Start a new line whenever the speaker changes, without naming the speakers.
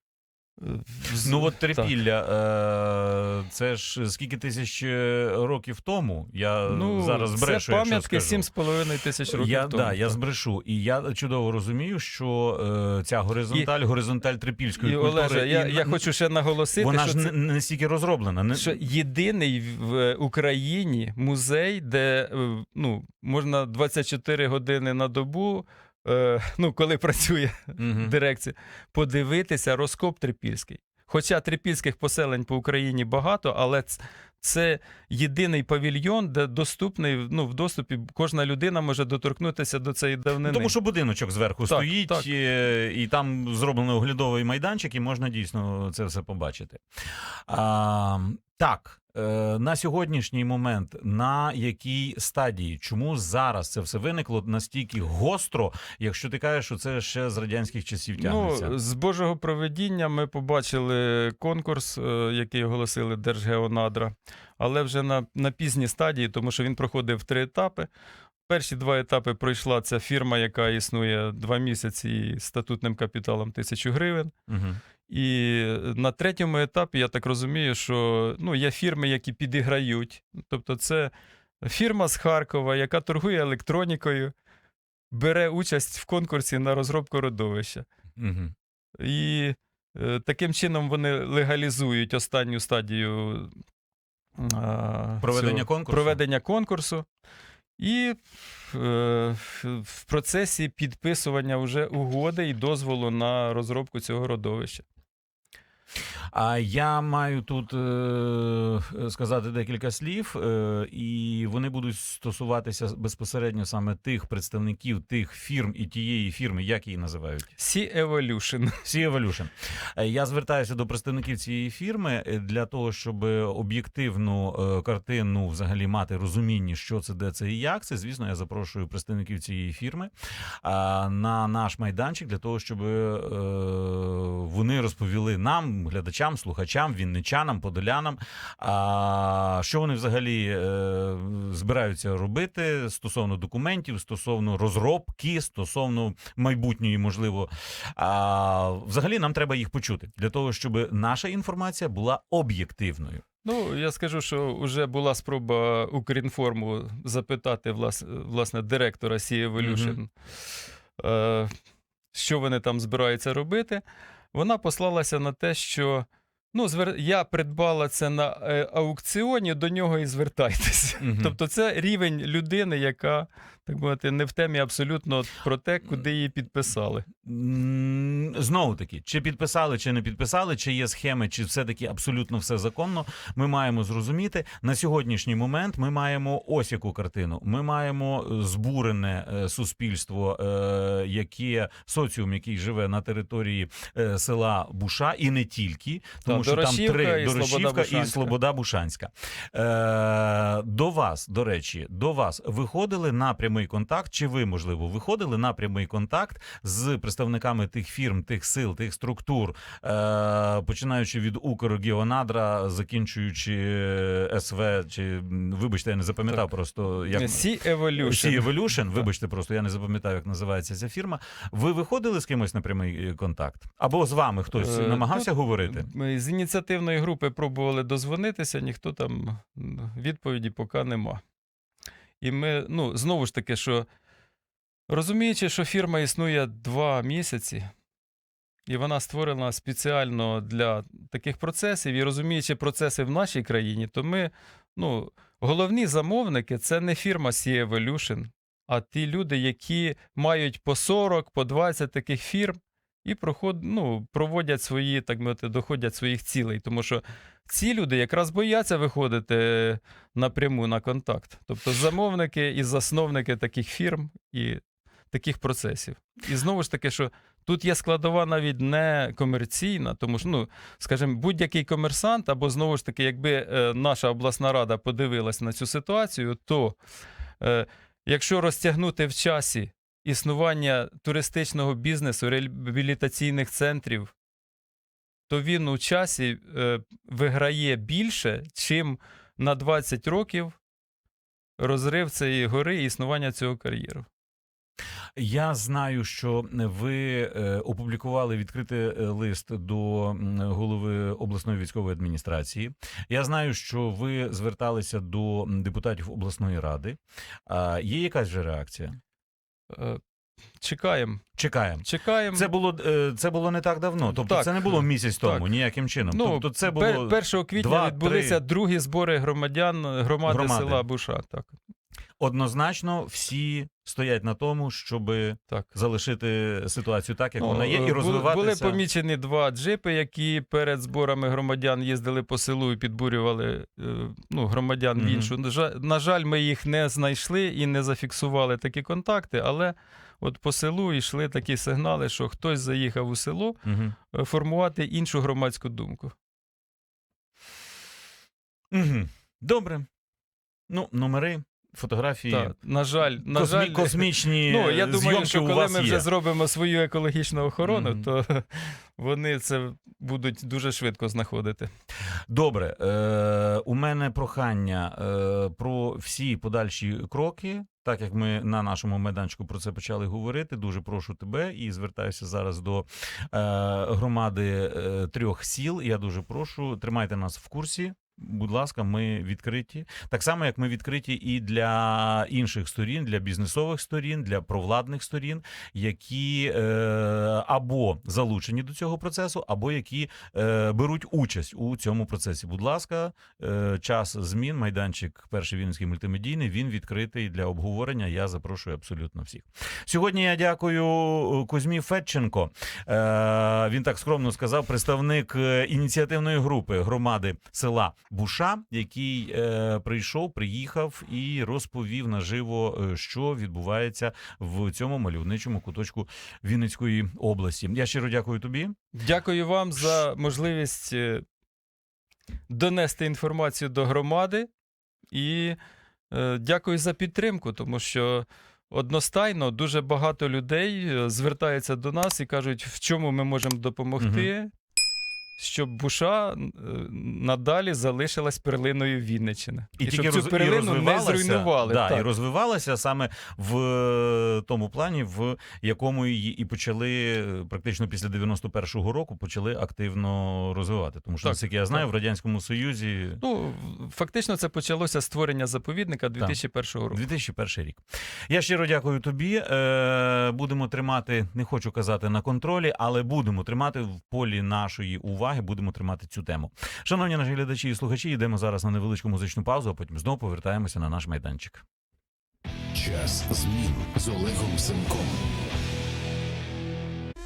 Ну от трипілля, е, це ж скільки тисяч е, років тому. Я
Ну,
зараз збрешу,
це пам'ятки
скажу.
7,5 тисяч років
Я,
тому.
да, я збрешу. І я чудово розумію, що е, ця горизонталь, горизонталь трипільської
І,
культури.
Олеже, я,
і
я
на-
хочу ще наголосити,
вона
що
ж
це,
не, не стільки розроблена. Не...
що єдиний в Україні музей, де е, ну, можна 24 години на добу, е, ну, коли працює
Мгм.
дирекція, подивитися розкоп трипільський. Хоча трипільських поселень по Україні багато, але це єдиний павільйон, де доступний, ну, в доступі кожна людина може доторкнутися до цієї давнини.
Тому що будиночок зверху
Так,
стоїть,
так.
е, і там зроблено оглядовий майданчик, і можна дійсно це все побачити. А, так, на сьогоднішній момент, на якій стадії, чому зараз це все виникло настільки гостро, якщо ти кажеш, що це ще з радянських часів тягнеться?
Ну, з Божого проведіння ми побачили конкурс, е, який оголосили Держгеонадра, але вже на, на пізній стадії, тому що він проходив три етапи. Перші два етапи пройшла ця фірма, яка існує два місяці статутним капіталом тисячу гривень.
Угу.
І на третьому етапі я так розумію, що ну, є фірми, які підіграють. Тобто, це фірма з Харкова, яка торгує електронікою, бере участь в конкурсі на розробку родовища.
Угу.
І е, таким чином вони легалізують останню стадію а,
Проведення
цього-
конкурсу?
проведення конкурсу. І е, в процесі підписування вже угоди і дозволу на розробку цього родовища.
А я маю тут е, сказати декілька слів, е, і вони будуть стосуватися безпосередньо саме тих представників тих фірм і тієї фірми, як її називають.
Sea Evolution.
Sea Evolution. Е, Я звертаюся до представників цієї фірми е, для того, щоб об'єктивну е, картину взагалі мати розуміння, що це, де це і як це. Звісно, я запрошую представників цієї фірми на наш майданчик для того, щоб вони розповіли нам, глядачам. глядачам, слухачам, вінничанам, подолянам. А що вони взагалі е, збираються робити стосовно документів, стосовно розробки, стосовно майбутньої, можливо. А, взагалі нам треба їх почути для того, щоб наша інформація була об'єктивною.
Ну, я скажу, що вже була спроба Укрінформу запитати влас, власне директора Sea Evolution, е, що вони там збираються робити. Вона послалася на те, що ну, звер... я придбала це на е, аукціоні, до нього і звертайтеся.
Угу.
Тобто, це рівень людини, яка, так мовити, не в темі абсолютно про те, куди її підписали.
Знову таки, чи підписали, чи не підписали, чи є схеми, чи все-таки абсолютно все законно. Ми маємо зрозуміти на сьогоднішній момент. Ми маємо ось яку картину. Ми маємо е, збурене е, суспільство, е, яке соціум, який живе на території села Буша, і не тільки, тому що там три Дорошівка і Слобода Бушанська. До вас, до речі, до вас виходили на прямий контакт, чи ви, можливо, виходили на прямий контакт з представниками тих фірм, тих сил, тих структур, е, починаючи від Укргеонадра, закінчуючи е, СВ, чи вибачте, я не запам'ятав просто як.
Sea Evolution.
Sea Evolution, вибачте, просто я не запам'ятав, як називається ця фірма. Ви виходили з кимось на прямий е, контакт? Або з вами хтось намагався говорити?
Ми з ініціативної групи пробували дозвонитися, ніхто там відповіді поки нема. І ми, ну, знову ж таки, що розуміючи, що фірма існує два місяці, і вона створена спеціально для таких процесів, і розуміючи процеси в нашій країні, то ми, ну, головні замовники це не фірма Sea Evolution, а ті люди, які мають по 40, по 20 таких фірм і проход, ну, проводять свої, так мовити, доходять своїх цілей. Тому що ці люди якраз бояться виходити напряму на контакт. Тобто замовники і засновники таких фірм і таких процесів. І знову ж таки, що тут є складова навіть не комерційна, тому що, ну, скажімо, будь-який комерсант, або знову ж таки, якби е, наша обласна рада подивилась на цю ситуацію, то е, якщо розтягнути в часі існування туристичного бізнесу, реабілітаційних центрів, то він у часі е, виграє більше, чим на 20 років розрив цієї гори і існування цього кар'єру.
Я знаю, що ви е, опублікували відкритий е, лист до голови обласної військової адміністрації. Я знаю, що ви зверталися до депутатів обласної ради. Є якась же реакція?
Чекаємо.
Чекаємо.
Чекаємо.
Це було е, це було не так давно. Тобто,
Так.
це не було місяць тому,
Так.
ніяким чином.
Ну,
тобто, це було
1 квітня
2,
відбулися
3...
другі збори громадян громади,
Громади.
села Буша. Так,
однозначно. Всі стоять на тому, щоб
так.
залишити ситуацію так, як
Ну,
вона є,
е,
і розвиватися.
Були помічені два джипи, які перед зборами громадян їздили по селу і підбурювали е, ну, громадян в іншу. На жаль- ми їх не знайшли і не зафіксували такі контакти, але от по селу йшли такі сигнали, що хтось заїхав у село
Мгм.
е, формувати іншу громадську думку.
Угу. Добре. Ну, номери, фотографії.
Так, на жаль, на
Космі-
жаль,
космічні
Ну, я думаю,
зйомки
що коли ми
є.
вже зробимо свою екологічну охорону,
Мгм.
то вони це будуть дуже швидко знаходити.
Добре, е, у мене прохання е, про всі подальші кроки. Так як ми на нашому майданчику про це почали говорити, дуже прошу тебе і звертаюся зараз до е, громади е, трьох сіл. Я дуже прошу, тримайте нас в курсі. Будь ласка, ми відкриті. Так само, як ми відкриті і для інших сторін, для бізнесових сторін, для провладних сторін, які е, або залучені до цього процесу, або які е, беруть участь у цьому процесі. Будь ласка, е, час змін, майданчик перший вінницький мультимедійний. Він відкритий для обговорення. Я запрошую абсолютно всіх. Сьогодні я дякую е, Кузьмі Федченко. Е, він так скромно сказав, представник е, ініціативної групи громади села Буша, який е, прийшов, приїхав і розповів наживо, е, що відбувається в цьому мальовничому куточку Вінницької області. Я щиро дякую тобі.
Дякую вам за можливість е, донести інформацію до громади і е, дякую за підтримку, тому що одностайно дуже багато людей е, звертаються до нас і кажуть, в чому ми можемо допомогти. Щоб Буша е, надалі залишилась перлиною Вінниччини. І, щоб
тільки
цю
роз- і
перлину не зруйнували.
Да,
так.
і розвивалася саме в е, тому плані, в якому її і почали е, практично після 91-го року почали активно розвивати. Тому що,
Так,
наскільки я знаю,
так.
в радянському Союзі
Ну, фактично, це почалося створення заповідника 2001 року.
2001 рік. Я щиро дякую тобі. Будемо тримати, не хочу казати на контролі, але будемо тримати в полі нашої уваги. Будемо тримати цю тему. Шановні наші глядачі і слухачі, йдемо зараз на невеличку музичну паузу, а потім знову повертаємося на наш майданчик.
Час змін з Олегом Семком.